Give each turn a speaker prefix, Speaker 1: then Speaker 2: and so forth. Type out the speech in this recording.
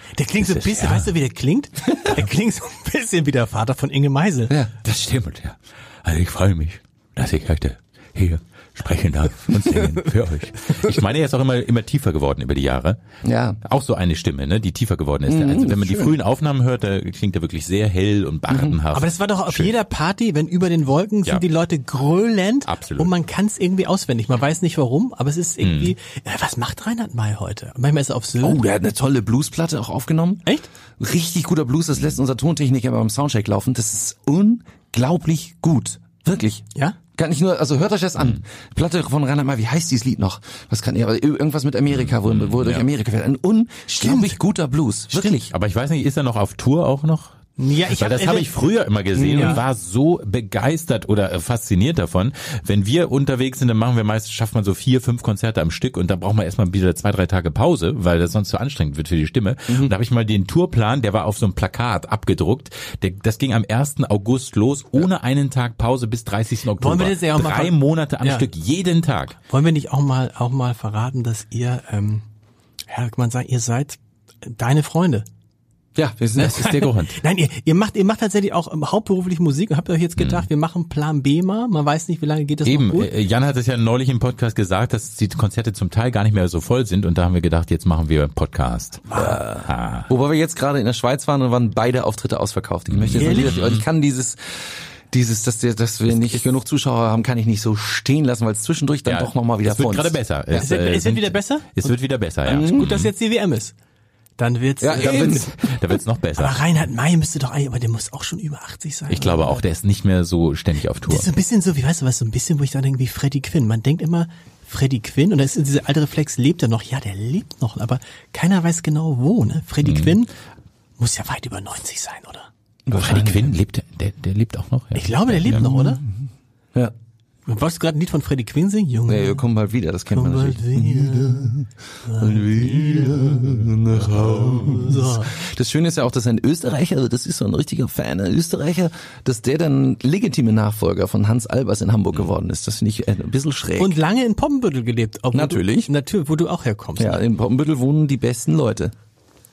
Speaker 1: Der klingt so ein
Speaker 2: Das ist-
Speaker 1: bisschen,
Speaker 2: ja.
Speaker 1: weißt du, wie der klingt? Der klingt so ein bisschen wie der Vater von Inge Meisel.
Speaker 3: Ja.
Speaker 2: Das stimmt, ja. Also ich freue mich, dass ich heute hier sprechen darf und singen für euch. Ich meine, er ist auch immer, immer tiefer geworden über die Jahre.
Speaker 3: Ja.
Speaker 2: Auch so eine Stimme, ne, die tiefer geworden ist.
Speaker 1: Mhm,
Speaker 2: Also wenn man die frühen Aufnahmen hört, da klingt er wirklich sehr hell und bardenhaft.
Speaker 1: Aber das war doch auf
Speaker 2: Schön.
Speaker 1: jeder Party, wenn über den Wolken sind
Speaker 2: Ja.
Speaker 1: die Leute grölend
Speaker 2: Absolut.
Speaker 1: und man kann es irgendwie auswendig. Man weiß nicht warum, aber es ist irgendwie.
Speaker 2: Mhm.
Speaker 1: Ja, was macht Reinhard May heute? Manchmal ist er auf Sylt.
Speaker 3: Oh, der hat eine tolle Bluesplatte auch aufgenommen.
Speaker 1: Echt?
Speaker 3: Richtig guter Blues, das lässt unser Tontechniker beim Soundcheck laufen. Das ist unglaublich gut. Wirklich.
Speaker 1: Ja?
Speaker 3: Kann ich nur, also hört euch das an. Platte von Reinhard May, wie heißt dieses Lied noch? Was kann ich, aber irgendwas mit Amerika, wo, wo er durch Amerika fährt. Ein unglaublich guter Blues. Wirklich.
Speaker 2: Aber ich weiß nicht, ist er noch auf Tour auch noch?
Speaker 1: Ja, ich
Speaker 2: Weil
Speaker 1: hab-
Speaker 2: das habe ich früher immer gesehen
Speaker 1: Ja.
Speaker 2: und war so begeistert oder äh, fasziniert davon. Wenn wir unterwegs sind, dann machen wir meist, schafft man so vier, fünf Konzerte am Stück und dann braucht man erstmal wieder zwei, drei Tage Pause, weil das sonst zu anstrengend wird für die Stimme.
Speaker 1: Mhm.
Speaker 2: Und da habe ich mal den Tourplan, der war auf so einem Plakat abgedruckt. Der, das ging am 1. August los, ohne einen Tag Pause bis 30. Oktober.
Speaker 1: wir das ja auch mal
Speaker 2: Drei
Speaker 1: ver-
Speaker 2: Monate am
Speaker 1: Ja.
Speaker 2: Stück, jeden Tag.
Speaker 1: Wollen wir nicht auch mal auch mal verraten, dass ihr, ähm, ja, kann man sagen, ihr seid deine Freunde.
Speaker 3: Ja, wir sind
Speaker 2: Das ist der Grund.
Speaker 1: Nein, ihr, ihr macht ihr macht tatsächlich auch ähm, hauptberuflich Musik und habt euch jetzt gedacht, wir machen Plan B mal. Man weiß nicht, wie lange geht das
Speaker 2: Mhm. Eben,
Speaker 1: noch gut.
Speaker 2: äh, Jan hat es ja neulich im Podcast gesagt, dass die Konzerte zum Teil gar nicht mehr so voll sind und da haben wir gedacht, jetzt machen wir einen Podcast.
Speaker 3: Wobei wir jetzt gerade in der Schweiz waren und waren beide Auftritte ausverkauft. Ich möchte jetzt
Speaker 1: Ehrlich?
Speaker 3: nicht, also ich kann dieses dieses, dass, wir- dass wir nicht genug Zuschauer haben, kann ich nicht so stehen lassen, weil es zwischendurch dann
Speaker 2: Ja,
Speaker 3: doch nochmal wieder
Speaker 2: Es wird
Speaker 3: funzt.
Speaker 2: gerade besser.
Speaker 1: Es wird- es wird
Speaker 2: sind-
Speaker 1: wieder besser? Mhm.
Speaker 2: Es wird wieder besser, ja.
Speaker 1: Gut, dass jetzt die WM ist. Dann wird's.
Speaker 3: Ja,
Speaker 1: äh,
Speaker 3: eben.
Speaker 1: wird's-
Speaker 2: Da äh, wird's noch
Speaker 1: aber
Speaker 2: besser.
Speaker 1: Reinhard May müsste doch eigentlich, aber der muss auch schon über 80 sein.
Speaker 2: Ich glaube auch, der ist nicht mehr so ständig auf Tour.
Speaker 1: Das ist so ein bisschen so, wie weißt du was, so ein bisschen, wo ich dann denke, wie Freddy Quinn. Man denkt immer, Freddy Quinn, und da ist dieser alte Reflex, lebt er noch? Ja, der lebt noch, aber keiner weiß genau wo, ne? Freddy
Speaker 3: Mhm.
Speaker 1: Quinn muss ja weit über 90 sein, oder?
Speaker 2: Freddie Quinn lebt, der, der lebt auch noch. Ja.
Speaker 1: Ich glaube, der lebt noch, oder?
Speaker 3: Ja.
Speaker 1: Wolltest du gerade ein Lied von Freddy Quinn singen? Junge.
Speaker 3: Nee, wir kommen bald wieder, das kennt man natürlich.
Speaker 1: So.
Speaker 3: Das Schöne ist ja auch, dass ein Österreicher, also das ist so ein richtiger Fan, ein Österreicher, dass der dann legitime Nachfolger von Hans Albers in Hamburg geworden ist. Das finde ich ein bisschen schräg.
Speaker 1: Und lange in Poppenbüttel gelebt. obwohl
Speaker 3: Natürlich.
Speaker 1: Du, natürlich, wo du auch herkommst. ne?
Speaker 3: ja, in Poppenbüttel wohnen die besten Leute.